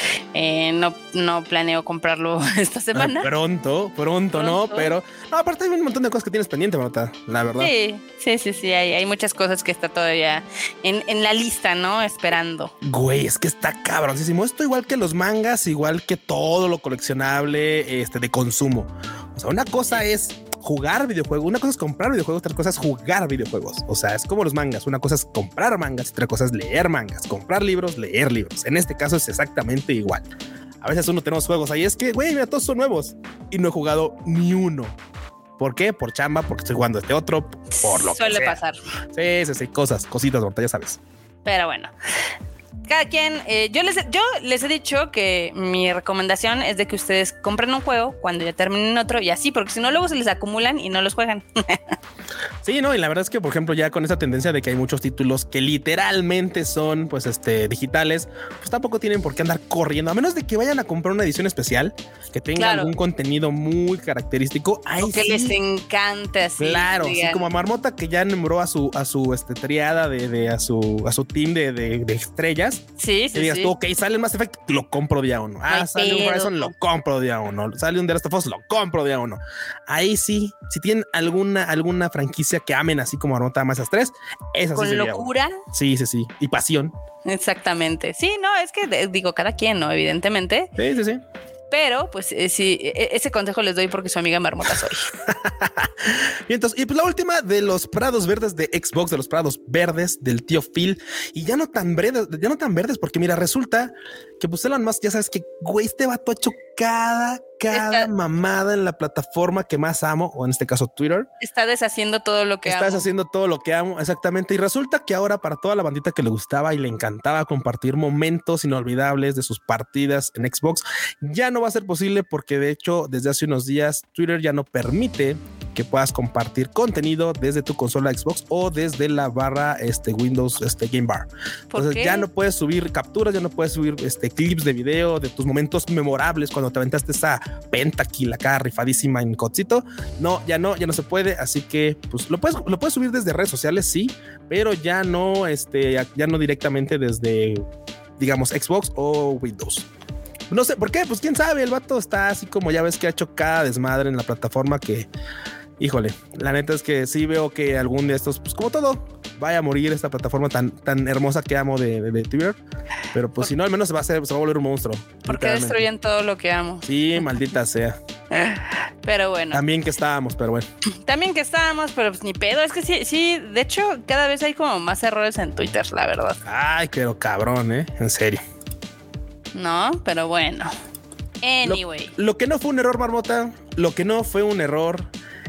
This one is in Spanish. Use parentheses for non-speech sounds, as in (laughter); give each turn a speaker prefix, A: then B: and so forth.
A: Eh, no, no planeo comprarlo (laughs) esta semana.
B: Ah, pronto, pronto, no, pero no, aparte hay un montón de cosas que tienes pendiente, Marta, la verdad.
A: Sí, sí, sí, sí. Hay, hay muchas cosas que está todavía en, en la lista, ¿no? Esperando.
B: Güey, es que está cabroncísimo. Esto igual que los mangas, igual que todo lo coleccionable este, de consumo. O sea, una cosa es jugar videojuegos, una cosa es comprar videojuegos, otra cosa es jugar videojuegos. O sea, es como los mangas. Una cosa es comprar mangas, otra cosa es leer mangas, comprar libros, leer libros. En este caso es exactamente igual. A veces uno tenemos juegos ahí, es que, güey, mira, todos son nuevos y no he jugado ni uno. ¿Por qué? Por chamba, porque estoy jugando este otro, por lo
A: Suele
B: que sea.
A: pasar.
B: Sí, sí, sí, cosas, cositas, ya sabes.
A: Pero bueno. Cada quien, eh, yo, les, yo les he dicho que mi recomendación es de que ustedes compren un juego cuando ya terminen otro y así, porque si no, luego se les acumulan y no los juegan. (laughs)
B: Sí, no, y la verdad es que, por ejemplo, ya con esa tendencia de que hay muchos títulos que literalmente son, pues, este, digitales, pues tampoco tienen por qué andar corriendo, a menos de que vayan a comprar una edición especial que tenga
A: Claro.
B: algún contenido muy característico.
A: O que
B: sí,
A: les encante así.
B: Claro, sí, como a Marmota que ya nombró a su, a su este, triada de, de- a su, a su team de, de- de estrellas.
A: Sí,
B: Y
A: sí,
B: digas
A: sí.
B: tú, ok, sale el Mass Effect, lo compro día uno. Ah, sale un. Horizon, lo compro día uno. Sale un The Last of Us, lo compro día uno. Ahí sí, si tienen alguna, alguna franquicia que amen así como Marmota más esas tres, esas sí
A: Con
B: sería
A: locura.
B: una. Sí, sí, sí. Y pasión.
A: Exactamente. Sí, no, es que digo, cada quien, ¿no? Evidentemente.
B: Sí, sí, sí.
A: Pero, pues eh, sí, e- ese consejo les doy porque su amiga Marmota soy. (laughs)
B: Y y pues la última de los prados verdes de Xbox, de los prados verdes del tío Phil, y ya no tan verdes, ya no tan verdes, porque mira, resulta que pues Elon Musk, ya sabes que, güey, este vato ha hecho cada, cada mamada en la plataforma que más amo, o en este caso Twitter.
A: Está deshaciendo todo lo que
B: Estás amo. haciendo todo lo que amo, exactamente. Y resulta que ahora para toda la bandita que le gustaba y le encantaba compartir momentos inolvidables de sus partidas en Xbox, ya no va a ser posible porque de hecho desde hace unos días Twitter ya no permite que puedas compartir contenido desde tu consola Xbox o desde la barra este Windows este Game Bar. Entonces ya no puedes subir capturas, ya no puedes subir este clips de video de tus momentos memorables cuando te aventaste esa pentakill acá rifadísima en Cotcito. No, ya no, ya no se puede, así que pues lo puedes lo puedes subir desde redes sociales, sí, pero ya no este ya no directamente desde digamos Xbox o Windows. No sé por qué, pues quién sabe, el vato está así como ya ves que ha hecho cada desmadre en la plataforma que híjole, la neta es que sí veo que algún de estos, pues como todo, vaya a morir esta plataforma tan, tan hermosa que amo de, de, Twitter. Pero pues si no, al menos se va a hacer, se va a volver un monstruo.
A: Porque destruyen todo lo que amo.
B: Sí, maldita sea. (laughs)
A: Pero bueno.
B: También que estábamos, pero bueno. (laughs)
A: También que estábamos, pero pues ni pedo. Es que sí, sí, de hecho, cada vez hay como más errores en Twitter, la verdad.
B: Ay, pero cabrón, ¿eh? En serio.
A: No, pero bueno. Anyway.
B: Lo, lo que no fue un error, Marmota, lo que no fue un error